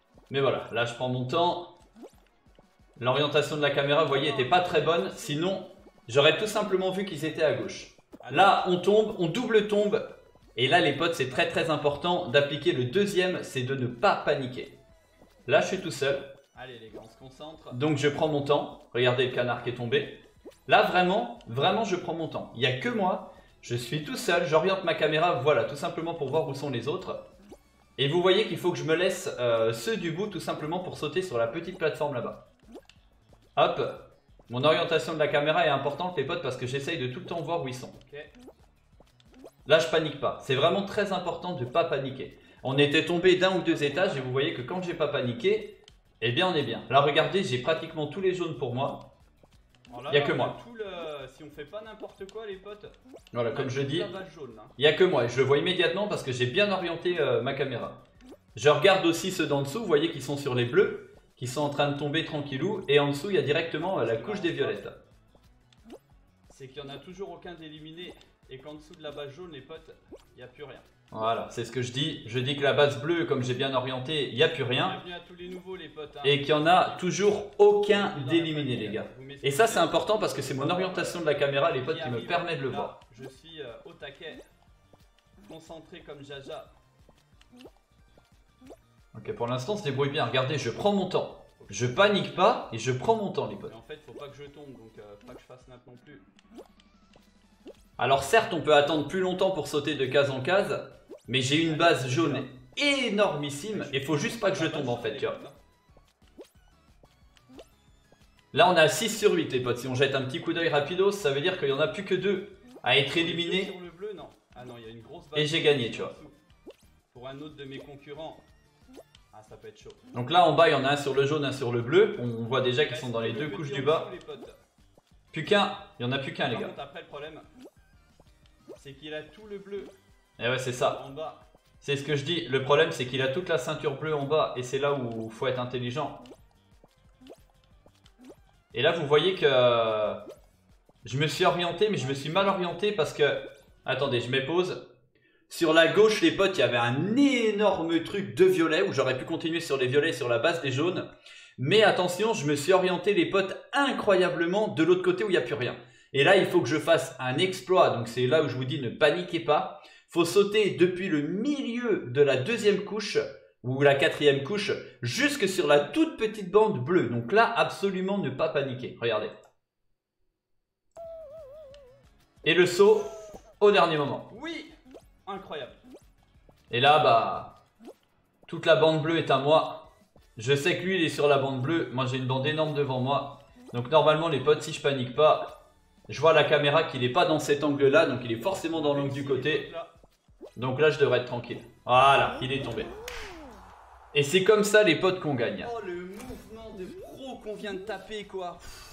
Mais voilà, là, je prends mon temps. L'orientation de la caméra, vous voyez, n'était pas très bonne. Sinon, j'aurais tout simplement vu qu'ils étaient à gauche. Là, on tombe, on double tombe. Et là, les potes, c'est très très important d'appliquer le deuxième, c'est de ne pas paniquer. Là, je suis tout seul. Allez les gars, on se concentre. Donc je prends mon temps. Regardez le canard qui est tombé. Là, vraiment, vraiment, je prends mon temps. Il n'y a que moi. Je suis tout seul. J'oriente ma caméra, voilà, tout simplement pour voir où sont les autres. Et vous voyez qu'il faut que je me laisse euh, ceux du bout, tout simplement pour sauter sur la petite plateforme là-bas. Hop. Mon orientation de la caméra est importante, les potes, parce que j'essaye de tout le temps voir où ils sont. Là, je panique pas. C'est vraiment très important de ne pas paniquer. On était tombé d'un ou deux étages et vous voyez que quand j'ai pas paniqué, eh bien, on est bien. Là, regardez, j'ai pratiquement tous les jaunes pour moi. Il n'y a que moi. Si on fait pas n'importe quoi, les potes. Voilà, comme je dis, il n'y a que moi. Et je le vois immédiatement parce que j'ai bien orienté euh, ma caméra. Je regarde aussi ceux d'en dessous. Vous voyez qu'ils sont sur les bleus, qui sont en train de tomber tranquillou. Et en dessous, il y a directement euh, la couche des violettes. C'est qu'il n'y en a toujours aucun d'éliminé. Et qu'en dessous de la base jaune, les potes, il n'y a plus rien. Voilà, c'est ce que je dis. Je dis que la base bleue, comme j'ai bien orienté, il n'y a plus rien. Hein. Et qu'il n'y en a toujours aucun d'éliminé, les gars. Et ça, c'est important parce que c'est mon orientation de la caméra, les potes, qui me permet de le voir. Je suis euh, au taquet, concentré comme Jaja. Ok, pour l'instant, se débrouille bien. Regardez, je prends mon temps. Je panique pas et je prends mon temps, les potes. en fait, faut pas que je tombe, donc euh, pas que je fasse nappe non plus. Alors certes, on peut attendre plus longtemps pour sauter de case en case, mais j'ai une base jaune énormissime et faut juste pas que je tombe en fait, tu vois. Là, on a 6 sur 8, les potes. Si on jette un petit coup d'œil rapido, ça veut dire qu'il y en a plus que 2 à être éliminés. Ah et j'ai gagné, tu vois. Pour un autre de mes concurrents, ah, ça peut être chaud. Donc là, en bas, il y en a un sur le jaune, un sur le bleu. On voit déjà qu'ils sont dans les deux couches du bas. Plus qu'un. Il y en a plus qu'un, les gars. Après, le problème, c'est qu'il a tout le bleu. Et eh ouais, c'est ça. C'est ce que je dis. Le problème, c'est qu'il a toute la ceinture bleue en bas. Et c'est là où il faut être intelligent. Et là, vous voyez que je me suis orienté, mais je me suis mal orienté parce que... Attendez, je m'épose. Sur la gauche, les potes, il y avait un énorme truc de violet où j'aurais pu continuer sur les violets sur la base des jaunes. Mais attention, je me suis orienté, les potes, incroyablement de l'autre côté où il n'y a plus rien. Et là, il faut que je fasse un exploit. Donc c'est là où je vous dis ne paniquez pas. Faut sauter depuis le milieu de la deuxième couche ou la quatrième couche jusque sur la toute petite bande bleue. Donc là, absolument ne pas paniquer. Regardez. Et le saut au dernier moment. Oui Incroyable. Et là, bah, toute la bande bleue est à moi. Je sais que lui, il est sur la bande bleue. Moi, j'ai une bande énorme devant moi. Donc normalement, les potes, si je panique pas, je vois la caméra qu'il n'est pas dans cet angle-là, donc il est forcément dans l'angle du côté. Donc là, je devrais être tranquille. Voilà, il est tombé. Et c'est comme ça, les potes, qu'on gagne. Oh, le mouvement de pro qu'on vient de taper, quoi.